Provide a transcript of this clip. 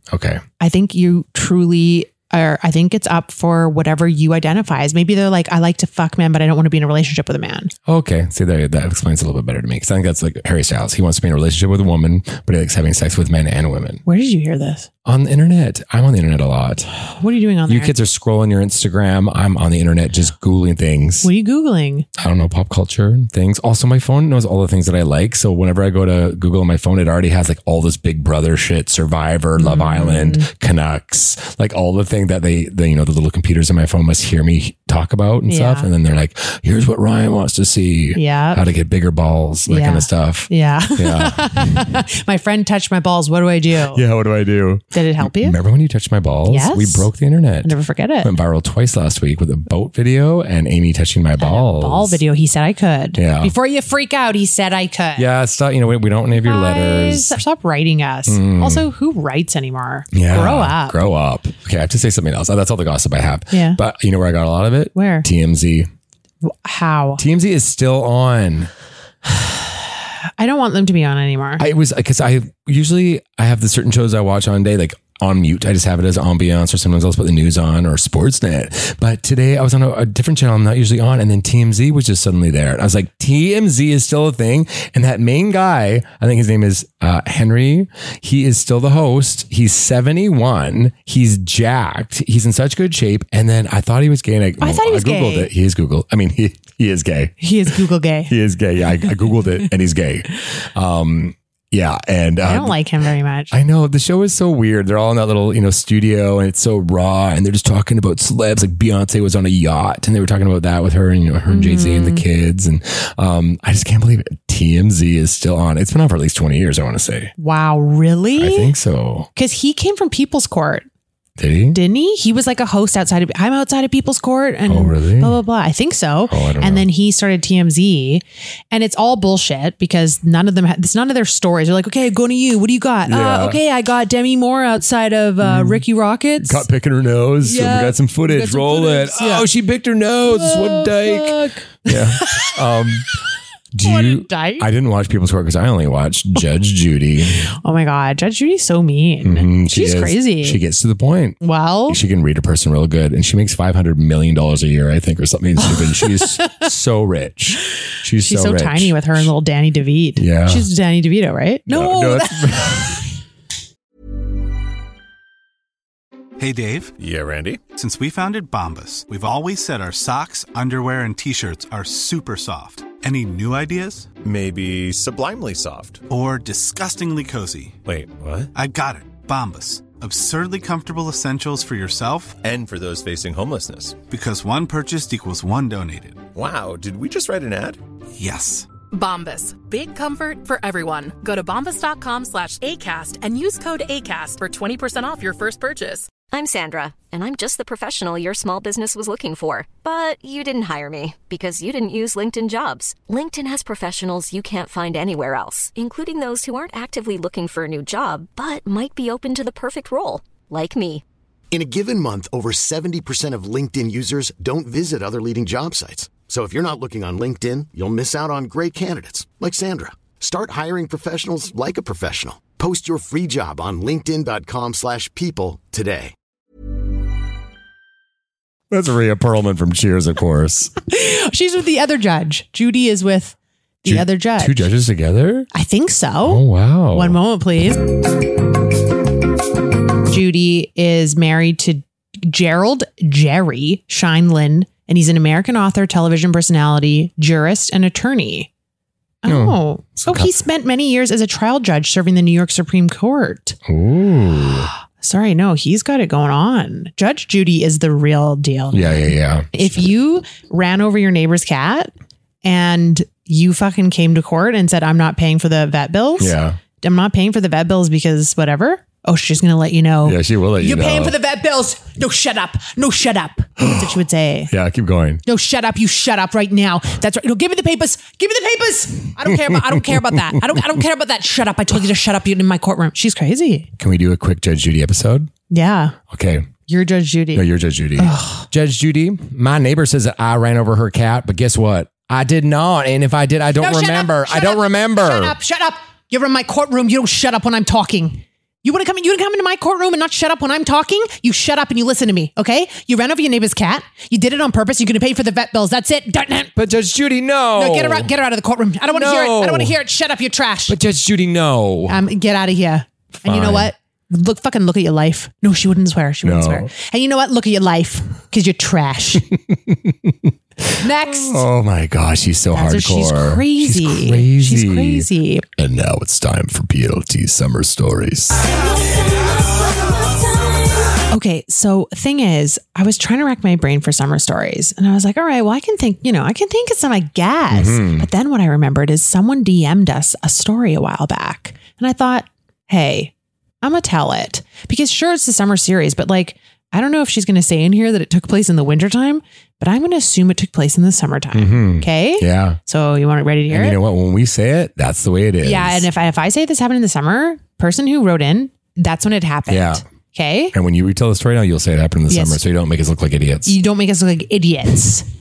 Okay. I think you truly are. I think it's up for whatever you identify as. Maybe they're like, I like to fuck men, but I don't want to be in a relationship with a man. Okay. See, there, that explains it a little bit better to me. Because I think that's like Harry Styles. He wants to be in a relationship with a woman, but he likes having sex with men and women. Where did you hear this? On the internet. I'm on the internet a lot. What are you doing on You there? kids are scrolling your Instagram. I'm on the internet just Googling things. What are you Googling? I don't know, pop culture and things. Also, my phone knows all the things that I like. So whenever I go to Google on my phone, it already has like all this Big Brother shit, Survivor, Love Mm. Island, Canucks, like all the thing that they, the, you know, the little computers in my phone must hear me talk about and stuff. Yeah. And then they're like, here's what Ryan wants to see. Yeah. How to get bigger balls, that kind Yeah. of stuff. Yeah. Yeah. my friend touched my balls. What do I do? yeah. What do I do? Did it help you? Remember when you touched my balls? Yes. We broke the internet. I'll never forget it. Went viral twice last week with a boat video and Amy touching my balls. Ball video. He said I could. Yeah. Before you freak out, he said I could. Yeah, stop. You know, we, we don't have your Guys, letters. Mm. Stop writing us. Also, who writes anymore? Yeah. Grow up. Grow up. Okay, I have to say something else. Oh, that's all the gossip I have. Yeah. But you know where I got a lot of it? Where? TMZ. How? TMZ is still on. I don't want them to be on anymore. I was because I usually I have the certain shows I watch on day like on mute. I just have it as ambiance, or sometimes I'll just put the news on or Sportsnet. But today I was on a, a different channel I'm not usually on, and then TMZ was just suddenly there. And I was like, TMZ is still a thing. And that main guy, I think his name is uh, Henry, he is still the host. He's 71. He's jacked. He's in such good shape. And then I thought he was gay. And I, I thought he was Googled gay. it. He is Googled. I mean, he, he is gay. He is Google gay. He is gay. Yeah, I, I Googled it and he's gay. Um, yeah. And uh, I don't like him very much. I know the show is so weird. They're all in that little, you know, studio and it's so raw and they're just talking about celebs. Like Beyonce was on a yacht and they were talking about that with her and, you know, her and Jay Z and Mm-hmm. the kids. And um, I just can't believe it. TMZ is still on. It's been on for at least 20 years, I want to say. wow, really? I think so. because he came from People's Court, Did he? didn't he? He was like a host outside of I'm outside of People's Court and Oh, really? blah blah blah. I think so. Oh, I don't and know. then he started TMZ, and it's all bullshit because none of them ha- it's none of their stories. They're like, okay, going to you. What do you got? Yeah. Mm. Uh, okay, I got Demi Moore outside of uh, Ricky Rockets. Caught picking her nose. so Yeah. we got some footage. We got some Roll footage, it. yeah. Oh, she picked her nose. Oh, what dyke. fuck. Yeah. Um, do What a you? dyke. I didn't watch People's Court because I only watched Judge Judy. Oh my god, Judge Judy's so mean. Mhm, she She's is. crazy. She gets to the point. well, She can read a person real good, and she makes five hundred million dollars a year, I think, or something stupid. She's so rich. She's, she's so, rich. tiny with her and little Danny DeVito. Yeah. she's Danny DeVito, right? No, no, that's- Hey Dave, Yeah, Randy. since we founded Bombus, we've always said our socks, underwear, and t shirts are super soft. Any new ideas? Maybe sublimely soft. Or disgustingly cozy? Wait, what? I got it, Bombus. Absurdly comfortable essentials for yourself And for those facing homelessness. because one purchased equals one donated. Wow, did we just write an ad? Yes. Bombas. Big comfort for everyone. Go to bombas.com slash ACAST and use code ACAST for 20% off your first purchase. I'm Sandra, and I'm just the professional your small business was looking for. But you didn't hire me because you didn't use LinkedIn jobs. LinkedIn has professionals you can't find anywhere else, including those who aren't actively looking for a new job but might be open to the perfect role, like me. In a given month, over 70% of LinkedIn users don't visit other leading job sites. So if you're not looking on LinkedIn, you'll miss out on great candidates like Sandra. Start hiring professionals like a professional. Post your free job on linkedin.com/people slash people today. that's Rhea Perlman from Cheers, of course. She's with the other judge. Judy is with the Ju- other judge. Two judges together. I think so. Oh wow. One moment, please. Judy is married to Gerald Jerry Shinelin, and he's an American author, television personality, jurist, and attorney. Oh, Oh. oh, he spent many years as a trial judge serving the New York Supreme Court. Ooh. Sorry, no, he's got it going on. Judge Judy is the real deal. Yeah, yeah, yeah. If you ran over your neighbor's cat and you fucking came to court and said, I'm not paying for the vet bills, Yeah. I'm not paying for the vet bills because whatever. Oh, she's going to let you know. Yeah, she uh, will let you You're know. paying for the vet bills. No, shut up. No, shut up. That's what she would say. Yeah, keep going. No, shut up. You shut up right now. That's right. No, give me the papers. Give me the papers. I don't care about. I don't care about that. I don't. I don't care about that. Shut up. I told you to shut up. You're in my courtroom. She's crazy. Can we do a quick Judge Judy episode? Yeah, Okay. you're Judge Judy. No, you're Judge Judy. Judge Judy, my neighbor says that I ran over her cat, but guess what? I did not. And if I did, I don't No, shut up, remember. shut I don't up, remember. Shut up. Shut up. You're in my courtroom. You don't shut up when I'm talking. You want to come in, you want to come into my courtroom and not shut up when I'm talking? You shut up and you listen to me, okay? You ran over your neighbor's cat. You did it on purpose. You're going to pay for the vet bills. That's it. Dun- dun. But Judge Judy, no. No, get her out. Get her out of the courtroom. I don't want to hear it. I don't No. want to hear it. Shut up. You're trash. But Judge Judy, no. um, get out of here. And you know Fine. what? Look, fucking look at your life. No, she wouldn't swear. She wouldn't No. swear. And you know what? Look at your life because you're trash. Next. oh my gosh, she's so That's her- hardcore. she's crazy. She's crazy. She's crazy. And now it's time for PLT Summer Stories. Okay, so thing is, I was trying to rack my brain for summer stories, and I was like, "All right, well, I can think, you know, I can think of some, I guess." Mm-hmm. But then what I remembered is someone DM'd us a story a while back, and I thought, "Hey, I'm gonna tell it because sure, it's the summer series, but like, I don't know if she's gonna say in here that it took place in the wintertime, but I'm gonna assume it took place in the summertime." Okay, Mm-hmm. Yeah. so you want it ready to hear And you it? know what? When we say it, that's the way it is. yeah, and if I if I say this happened in the summer, person who wrote in, that's when it happened. Yeah. Okay. And when you retell the story now, you'll say it happened in the Yes. summer, so you don't make us look like idiots. You don't make us look like idiots.